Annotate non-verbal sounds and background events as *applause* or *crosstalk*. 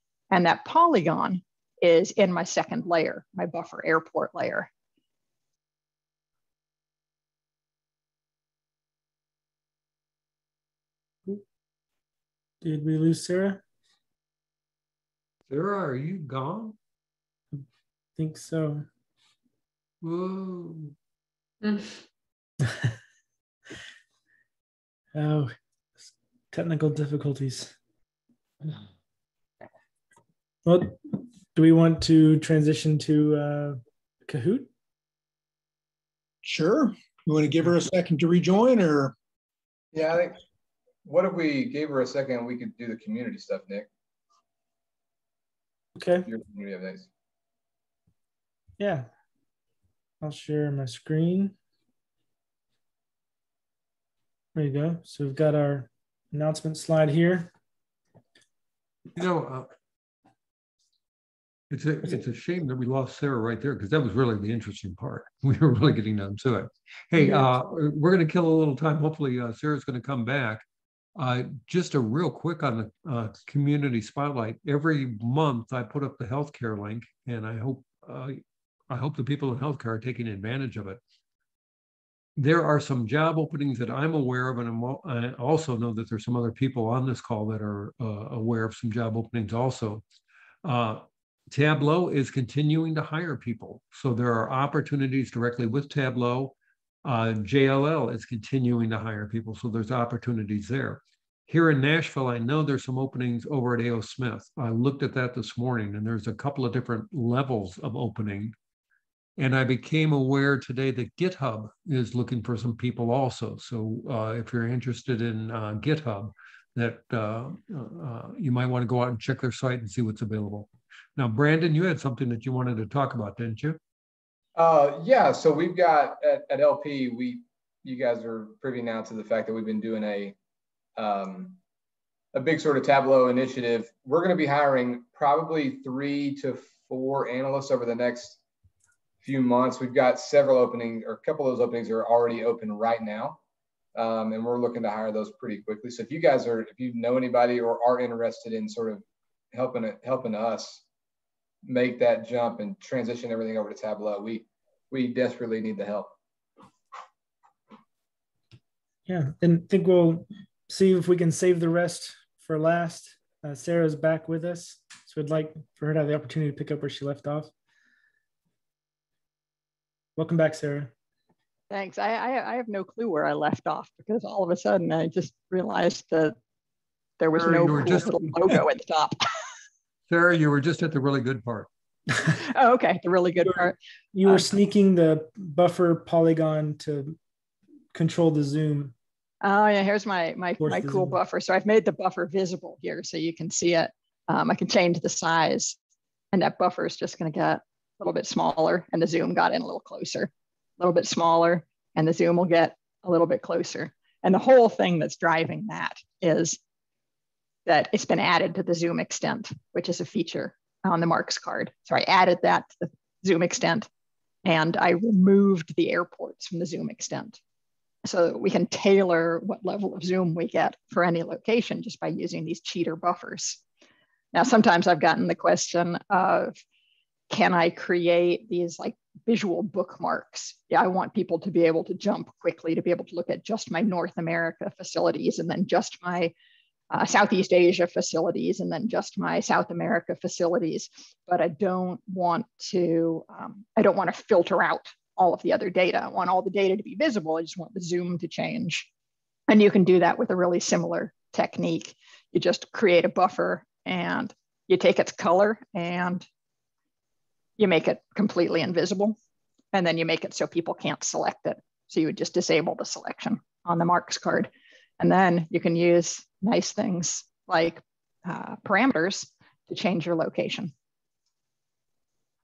And that polygon is in my second layer, my buffer airport layer. Did we lose Sarah? Sarah, are you gone? I think so. Whoa. *laughs* Oh, technical difficulties. Well, do we want to transition to uh, Kahoot? Sure. You want to give her a second to rejoin or? Yeah, I think, what if we gave her a second, we could do the community stuff, Nick? Okay. Your community updates. Yeah. I'll share my screen. There you go. So we've got our announcement slide here. You know, uh, it's a it's a shame that we lost Sarah right there because that was really the interesting part. *laughs* We were really getting down to it. Hey, uh, we're going to kill a little time. Hopefully, uh, Sarah's going to come back. Uh, just a real quick on the uh, community spotlight. Every month, I put up the healthcare link, and I hope uh, I hope the people in healthcare are taking advantage of it. There are some job openings that I'm aware of, and I'm, i also know that there's some other people on this call that are uh, aware of some job openings also. Uh, Tableau is continuing to hire people. So there are opportunities directly with Tableau. Uh, JLL is continuing to hire people. So there's opportunities there. Here in Nashville, I know there's some openings over at AO Smith. I looked at that this morning, and there's a couple of different levels of opening. And I became aware today that GitHub is looking for some people also. So uh, if you're interested in uh, GitHub, that uh, uh you might want to go out and check their site and see what's available. Now, Brandon, you had something that you wanted to talk about, didn't you? Uh, yeah. So we've got at, at LP, we you guys are privy now to the fact that we've been doing a um, a big sort of Tableau initiative. We're going to be hiring probably three to four analysts over the next few months. We've got several openings, or a couple of those openings are already open right now. Um, and we're looking to hire those pretty quickly. So if you guys are, if you know anybody or are interested in sort of helping helping us make that jump and transition everything over to Tableau. We we desperately need the help. Yeah, and I think we'll see if we can save the rest for last. Uh, Sarah's back with us, so I'd like for her to have the opportunity to pick up where she left off. Welcome back, Sarah. Thanks. I, I, I have no clue where I left off because all of a sudden I just realized that there was no cool just... little logo at the top. *laughs* Sarah, you were just at the really good part. *laughs* oh, okay. The really good you were, part. You were uh, sneaking the buffer polygon to control the zoom. Oh yeah, here's my my, my cool zoom. buffer. So I've made the buffer visible here so you can see it. Um, I can change the size and that buffer is just gonna get a little bit smaller and the zoom got in a little closer, a little bit smaller and the zoom will get a little bit closer. And the whole thing that's driving that is that it's been added to the Zoom extent, which is a feature on the Marks card. So I added that to the Zoom extent and I removed the airports from the Zoom extent. So we can tailor what level of Zoom we get for any location just by using these cheater buffers. Now, sometimes I've gotten the question of, can I create these like visual bookmarks? Yeah, I want people to be able to jump quickly to be able to look at just my North America facilities and then just my uh, Southeast Asia facilities and then just my South America facilities. But I don't want to, um, I don't want to filter out all of the other data. I want all the data to be visible. I just want the zoom to change. And you can do that with a really similar technique. You just create a buffer and you take its color and you make it completely invisible. And then you make it so people can't select it. So you would just disable the selection on the marks card. And then you can use nice things like uh, parameters to change your location.